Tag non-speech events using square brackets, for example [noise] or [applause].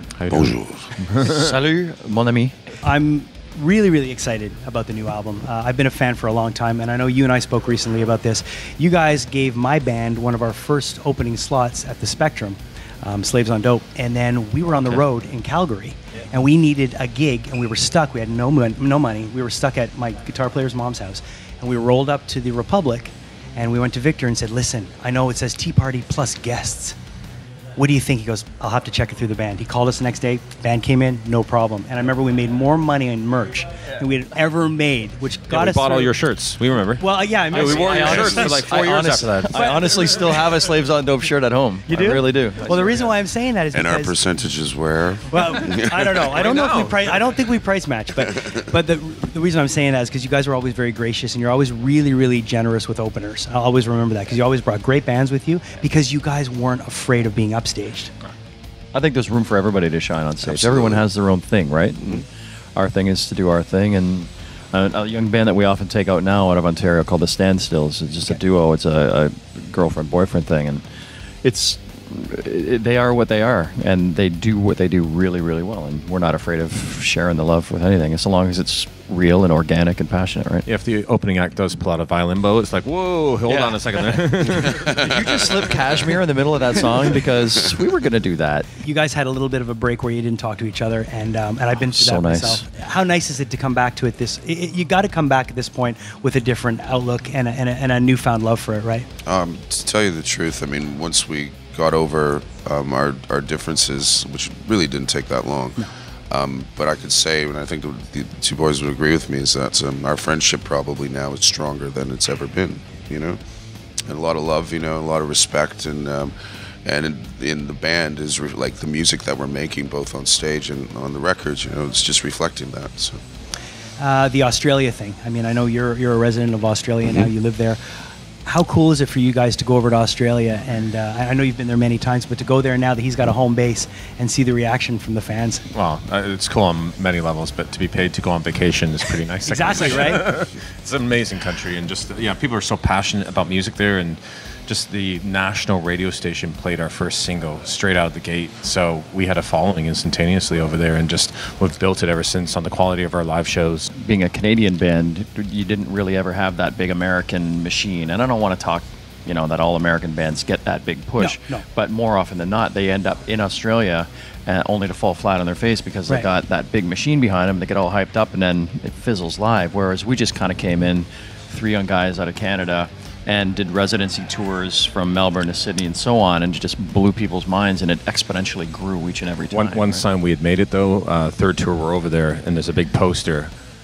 Bonjour. [laughs] Salut, mon ami. I'm really, really excited about the new album. Uh, I've been a fan for a long time, and I know you and I spoke recently about this. You guys gave my band one of our first opening slots at the Spectrum, um, Slaves on Dope, and then we were on the Okay. road in Calgary, and we needed a gig, and we were stuck. We had no mon- no money. We were stuck at my guitar player's mom's house, and we rolled up to the Republic, and we went to Victor and said, "Listen, I know it says Tea Party plus guests." What do you think? He goes, I'll have to check it through the band. He called us the next day. Band came in, no problem. And I remember we made more money on merch than we had ever made, which got Yeah, we us. bought all your shirts. We remember. Well, uh, yeah, I mean, we wore I your shirts for like four I years honestly, after that. I honestly still have a Slaves on Dope shirt at home. You do? I really do. Well, the reason why I'm saying that is And our because percentages where? Well, I don't know. I [laughs] don't know if we price. I don't think we price match, but but the the reason I'm saying that is because you guys are always very gracious and you're always really really generous with openers. I'll always remember that because you always brought great bands with you because you guys weren't afraid of being I think there's room for everybody to shine on stage. Absolutely. Everyone has their own thing, right? And our thing is to do our thing. And a, a young band that we often take out now out of Ontario called the Standstills. It's just a duo. It's a, a girlfriend boyfriend thing, and it's it, they are what they are, and they do what they do really, really well. And we're not afraid of sharing the love with anything, as long as it's real and organic and passionate, right? If the opening act does pull out a violin bow, it's like, whoa, hold Yeah. on a second there. [laughs] Did you just slip Kashmir in the middle of that song because we were going to do that? You guys had a little bit of a break where you didn't talk to each other, and um, and I've been through So that nice. myself. How nice is it to come back to it? This it, it- you got to come back at this point with a different outlook and a, and, a, and a newfound love for it, right? Um, to tell you the truth, I mean, once we got over um, our, our differences, which really didn't take that long, um, but I could say, and I think the, the two boys would agree with me, is that um, our friendship probably now is stronger than it's ever been, you know? And a lot of love, you know, a lot of respect, and um, and in, in the band is re- like the music that we're making, both on stage and on the records, you know, it's just reflecting that. So. Uh, the Australia thing. I mean, I know you're you're a resident of Australia now. Mm-hmm. You live there. How cool is it for you guys to go over to Australia? And uh, I know you've been there many times, but to go there now that he's got a home base and see the reaction from the fans. well, uh, it's cool on many levels, but to be paid to go on vacation is pretty nice. [laughs] Exactly, right? [laughs] it's an amazing country, and just yeah, people are so passionate about music there, and just the national radio station played our first single straight out of the gate, so we had a following instantaneously over there, and just we've built it ever since on the quality of our live shows. being a Canadian band, you didn't really ever have that big American machine. And I don't want to talk, you know, that all American bands get that big push. No, no. But more often than not, they end up in Australia uh, only to fall flat on their face because they got that big machine behind them. They get all hyped up and then it fizzles live. Whereas we just kind of came in, three young guys out of Canada. And did residency tours from Melbourne to Sydney and so on, and just blew people's minds, and it exponentially grew each and every time. One, one right? time we had made it though, uh, third tour we're over there, and there's a big poster